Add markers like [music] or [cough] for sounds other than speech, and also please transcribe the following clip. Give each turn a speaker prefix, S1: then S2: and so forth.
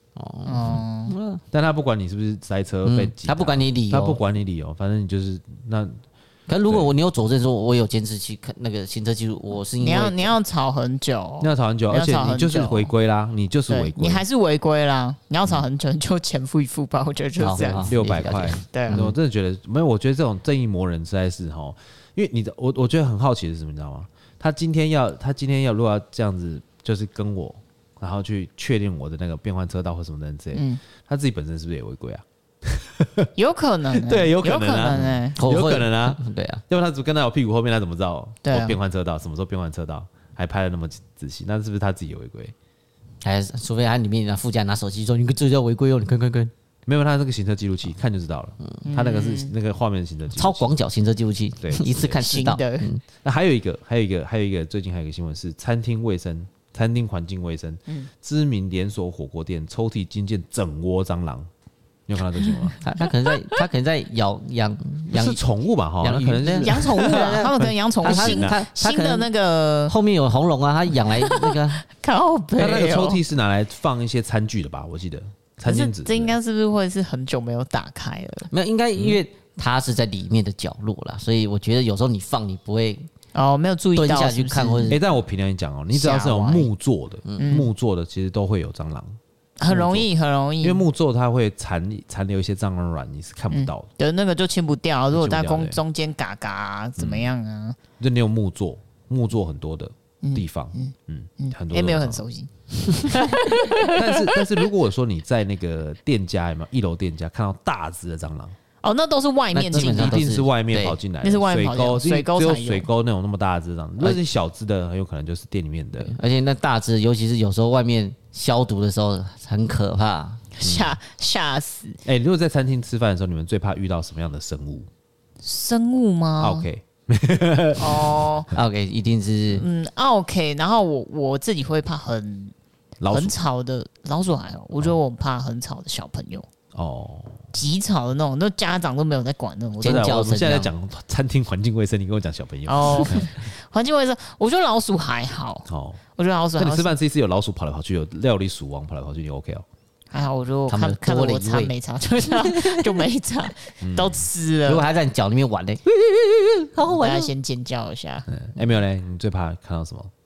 S1: 哦，
S2: 但他不管你是不是塞车被
S3: 嗯，
S2: 挤，
S3: 他不管你理
S2: 他不
S3: 由。
S2: 管你理由，反正你就是那
S3: 可如果我你有佐证说我有监视器看那个行车记录，我是因
S1: 你要
S3: 为
S1: 你要吵很久哦，
S2: 那要吵很久，
S1: 你
S2: 而
S1: 要
S2: 且
S1: 吵
S2: 你
S1: 很
S2: 就是
S1: 久
S2: 违规啦，你就是违
S1: 对，
S2: 规，嗯
S1: 你还是违规啦，你要吵很久，你就钱付一付吧，我觉得就是这样
S3: 好
S1: 子，
S2: 六百
S3: 了解
S2: 块。
S1: 对啊
S2: 哎我真的觉得没有，我觉得这种正义魔人实在是哈，因为你的我我觉得很好奇的是什么，你知道吗？他今天要他今天要如果要这样子，就是跟我，然后去确定我的那个变换车道或什么等之类的，
S1: 嗯
S2: 他自己本身是不是也违规啊？
S1: 有可能欸、
S2: 对有
S1: 有
S2: 可能啊
S1: 能哎、
S3: 口
S2: 有
S3: 会
S2: 可能啊，
S3: 对啊，
S2: 要不然他怎么跟在我屁股后面，他怎么知道
S1: 对啊
S2: 我变换车道？什么时候变换车道？还拍的那么仔细，那是不是他自己有违规？
S3: 还是除非他里面拿副驾拿手机说，你这叫违规哦，你看看看，
S2: 没有，他那个行车记录
S1: 嗯
S2: 器看就知道了，他那个是那个画面的行车记录
S3: 超
S2: 器。
S3: 广角行车记录器
S2: 对，
S3: 一次看四
S1: 新
S3: 道。
S1: 的，
S2: 那还有一个，还有一个，还有一个，最近还有一个新闻是餐厅卫生，餐厅环境卫生，
S1: 嗯
S2: 知名连锁火锅店抽屉惊见整窝蟑螂，你有看到这个新
S1: [laughs]
S2: 闻吗？
S3: 他他可能在他可能在咬养养
S2: 是宠物吧？哈，
S3: 养
S2: 那可能
S3: 鱼
S2: 是
S1: 养宠物
S2: [laughs]
S1: 啊，他们可能养宠物
S3: 他他
S1: 新
S2: 啊
S3: 他他
S1: 新
S3: 可
S1: 的
S3: 能
S1: 那个
S3: 后面有红龙啊，他养
S1: [laughs]
S3: 来那个
S1: 靠背、
S2: 他
S1: 哦，
S2: 那个抽屉是拿来放一些餐具的吧？我记得餐
S1: 可是
S2: 巾纸之类的，
S1: 这应该是不是会是很久没有打开了？
S3: 没有，应该因为他是在里面的角落啦，所以我觉得有时候你放你不会
S1: 哦，没有注意
S3: 蹲
S1: 到
S3: 下
S1: 是
S3: 去
S1: 不是嗯
S3: 看，或者
S2: 哎、
S3: 是
S2: 但我凭良心讲哦，你只要是有木做的，木做的其实都会有蟑螂，
S1: 很容易，很容易，
S2: 因为木做它会残残留一些蟑螂卵，你是看不到的。
S1: 对那个就清不掉。啊如果在
S2: 清不掉
S1: 公
S2: 对嗯
S1: 中间嘎嘎、啊、怎么样啊？
S2: 就你有木做，木做很多的地方，嗯很多
S1: 也
S2: 都
S1: 没有
S2: 蟑
S1: 很
S2: 螂
S1: 熟悉，
S2: 但是但是如果说你在那个店家有没有一楼店家看到大只的蟑螂，
S1: 哦，那都是外面
S3: 那基
S1: 进
S3: 本
S1: 的
S3: 上
S2: 一
S3: 都是
S2: 定是外面
S3: 对
S2: 跑进来的，
S1: 那是外面跑
S2: 水
S1: 进来
S2: 沟，
S1: 的水沟哎
S2: 只有
S1: 才有
S2: 水沟那种那么大只的蟑螂，如果是小只的，很有可能就是店里面的。
S3: 而且那大只，尤其是有时候外面消毒的时候很可怕。
S2: 嗯
S1: 吓吓死
S2: 哎、如果在餐厅吃饭的时候，你们最怕遇到什么样的生物、
S1: 生物吗
S2: o？k
S1: 哦，
S3: OK，一定是
S1: 嗯，OK。然后我我自己会怕很
S2: 老鼠
S1: 很吵的老鼠还好，我觉得我怕很吵的小朋友，
S2: 哦。
S1: 极吵的那种，那家长都没有在管那种。我
S3: 尖
S2: 真
S1: 都
S2: 的，啊
S3: 叫
S2: 我
S3: 声
S2: 们现在在
S3: 这
S2: 讲餐厅环境卫生，你跟我讲小朋友。
S1: 哦，
S2: [laughs]
S1: 环境卫生，我觉得老鼠还好，
S2: 哦，
S1: 我觉得老鼠
S2: 那
S1: 还
S2: 你
S1: 好
S2: 吃，饭是一次有老鼠跑来跑去，有料理鼠王跑来跑去，你 OK 哦？
S1: 还好，我就
S3: 他们
S1: 看看
S3: 多
S1: 着
S3: 了
S1: 我
S3: 一
S1: 擦
S3: 位嗯
S1: 没擦， [laughs] 就这样就没擦，都吃
S3: 如果
S1: 了，
S3: 他在你脚里面玩嘞，
S1: 然后我要先尖叫一下。
S3: 嗯
S2: 哎、没有嘞，你最怕看到什么？